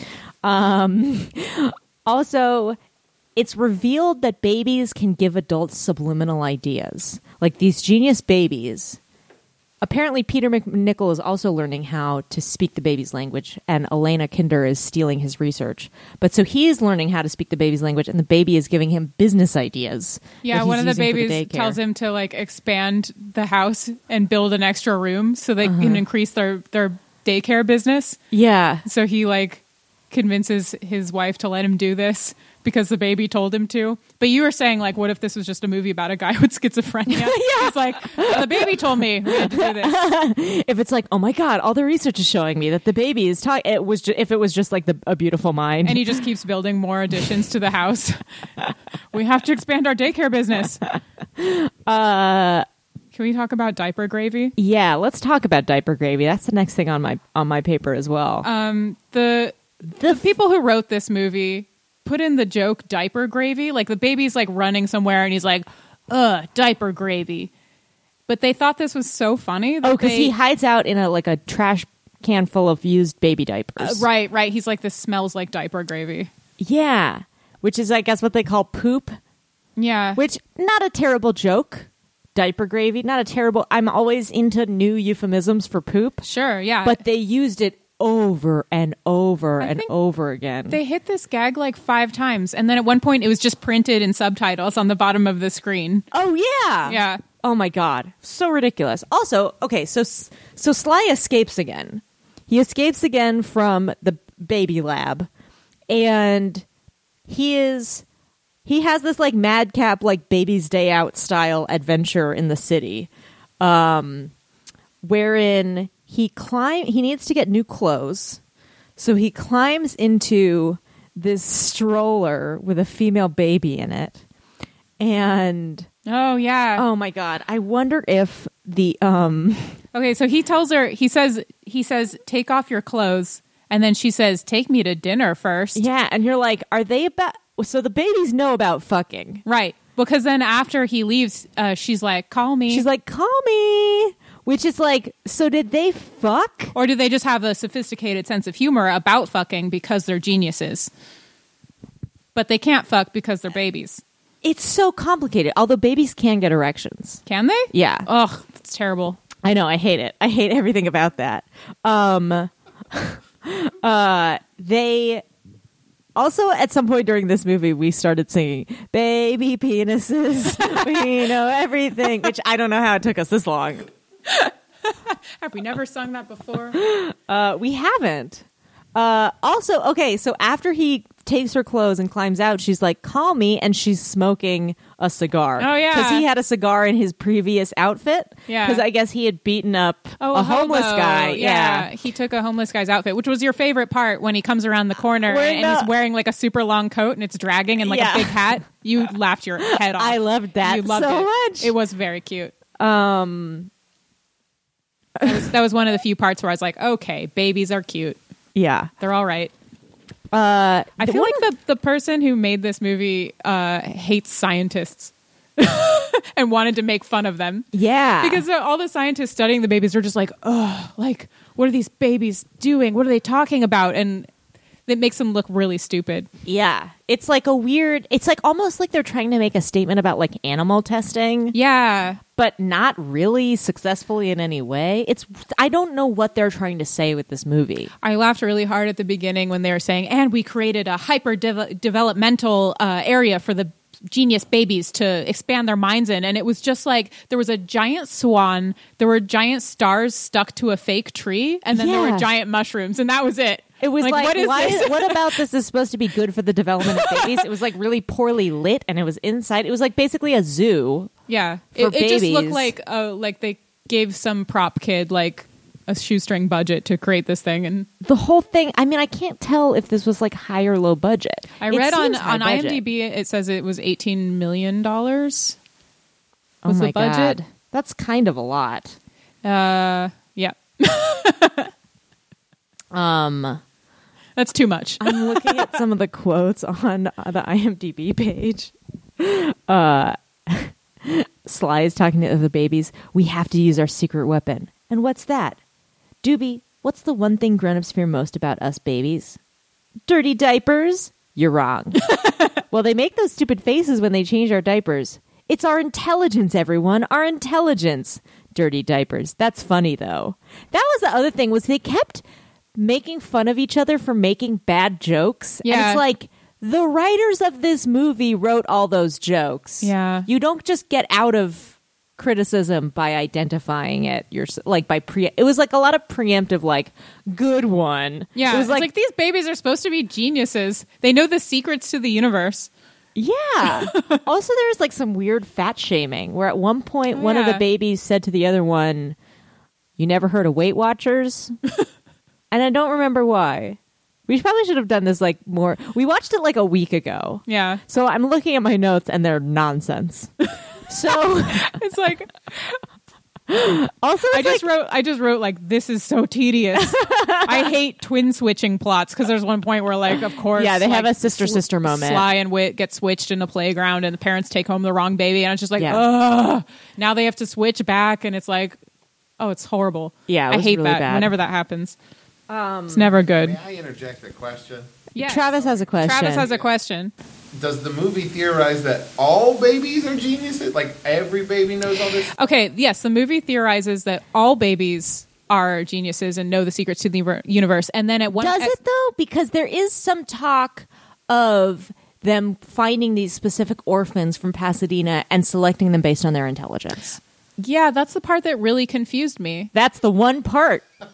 Um, also, it's revealed that babies can give adults subliminal ideas, like these genius babies. Apparently, Peter McNichol is also learning how to speak the baby's language, and Elena Kinder is stealing his research. But so he is learning how to speak the baby's language, and the baby is giving him business ideas. that Yeah. he's One of the using for babies daycare. tells him to like expand the house and build an extra room so they Uh-huh. can increase their, their daycare business. Yeah. So he like convinces his wife to let him do this because the baby told him to. But you were saying like, what if this was just a movie about a guy with schizophrenia? yeah, it's like the baby told me we had to do this. If it's like, oh my God, all the research is showing me that the baby is talking, it was ju- if it was just like the, a beautiful mind. And he just keeps building more additions to the house. we have to expand our daycare business. Uh, Uh, Can we talk about diaper gravy? yeah, let's talk about diaper gravy. That's the next thing on my on my paper as well. Uh, The the the people who wrote this movie put in the joke diaper gravy. Like the baby's like running somewhere and he's like, ugh, diaper gravy. But they thought this was so funny. That Oh, because they- he hides out in a like a trash can full of used baby Uh, diapers. right, right. He's like, this smells like diaper gravy. Yeah, which is I guess what they call poop. Yeah. Which not a terrible joke. Diaper gravy, not a terrible. I'm always into new euphemisms for poop, Sure, yeah. but they used it over and over I and think over again. they hit this gag like five times. And then at one point, it was just printed in subtitles on the bottom of the screen. oh yeah, Yeah. Oh my god, so ridiculous. Also, okay, so so Sly escapes again. He escapes again from the baby lab, and he is he has this like madcap like baby's day out style adventure in the city, um, wherein he climb he needs to get new clothes, so he climbs into this stroller with a female baby in it, and. Oh, yeah. Oh my god! I wonder if the um Okay, so he tells her, he says, he says, take off your clothes. And then she says, take me to dinner first. yeah, and you're like, are they about? So the babies know about fucking. Right. Because then after he leaves, uh, she's like, call me. She's like, call me, which is like, so did they fuck? or do they just have a sophisticated sense of humor about fucking because they're geniuses? But they can't fuck because they're babies. It's so complicated. Although babies can get erections. Can they? Yeah. Ugh, that's terrible. I know. I hate it. I hate everything about that. Um, uh, they also at some point during this movie we started singing "Baby Penises." we know everything, which I don't know how it took us this long. Have we never sung that before? Uh, we haven't. Uh, also, okay, so after he takes her clothes and climbs out, she's like, call me, and she's smoking a cigar. Oh, yeah. Because he had a cigar in his previous outfit. Yeah. Because I guess he had beaten up Oh, a, homeless hobo. guy. Yeah. he took a homeless guy's outfit, which was your favorite part when he comes around the corner We're and, not- he's wearing like a super long coat and it's dragging and like Yeah. a big hat. You laughed your head off. I loved that you loved so it. much. It was very cute. Um, that was, that was one of the few parts where I was like, okay, babies are cute. yeah. They're all right. Uh, I the feel one- like the, the person who made this movie uh, hates scientists and wanted to make fun of them. Yeah. Because uh, all the scientists studying the babies are just like, oh, like, what are these babies doing? What are they talking about? And that makes them look really stupid. Yeah. It's like a weird, it's like almost like they're trying to make a statement about like animal testing, Yeah. but not really successfully in any way. It's, I don't know what they're trying to say with this movie. I laughed really hard at the beginning when they were saying, and we created a hyper deve- developmental uh, area for the genius babies to expand their minds in. And it was just like there was a giant swan, there were giant stars stuck to a fake tree, and then there Yeah. were giant mushrooms, and that was it. It was like, what is why- this? what about this is supposed to be good for the development of babies? It was like really poorly lit and it was inside. It was like basically a zoo. Yeah, for it, it just looked babies. like uh, like they gave some prop kid like a shoestring budget to create this thing, and The whole thing, I mean, I can't tell if this was like high or low budget. I It read on seems high on budget. IMDb it says it was eighteen million dollars. Oh was the my budget. God. That's kind of a lot. Uh, yeah, Um, that's too much. I'm looking at some of the quotes on uh, the IMDb page. Uh, Sly is talking to the babies. We have to use our secret weapon. And what's that? Doobie, what's the one thing grown-ups fear most about us babies? Dirty diapers? You're wrong. well, they make those stupid faces when they change our diapers. It's our intelligence, everyone. Our intelligence. Dirty diapers. That's funny though. That was the other thing was they kept making fun of each other for making bad jokes. And Yeah. it's like the writers of this movie wrote all those jokes. Yeah. You don't just get out of criticism by identifying it. You're like by pre It was like a lot of preemptive like good one. Yeah, It was it's like, like these babies are supposed to be geniuses. They know the secrets to the universe. Yeah. also, there was like some weird fat shaming where at one point Oh, one of yeah. the babies said to the other one, "You never heard of Weight Watchers?" and I don't remember why. We probably should have done this like more. We watched it like a week ago, Yeah, so I'm looking at my notes and they're nonsense. so it's like also, it's I just like, wrote. I just wrote like this is so tedious. I hate twin switching plots because there's one point where like of course Yeah, they have like, a sister-sister moment. Sly and Wit get switched in the playground and the parents take home the wrong baby and it's just like Yeah. ugh. Now they have to switch back and it's like oh it's horrible. Yeah, it I was hate really that. bad. Whenever that happens, it's never good. May I interject a question? Yeah, Travis has a question. Travis has a question. Does the movie theorize that all babies are geniuses? Like every baby knows all this? Okay, yes, the movie theorizes that all babies are geniuses and know the secrets to the univer- universe, and then at one Does it though? Because there is some talk of them finding these specific orphans from Pasadena and selecting them based on their intelligence. Yeah, that's the part that really confused me. That's the one part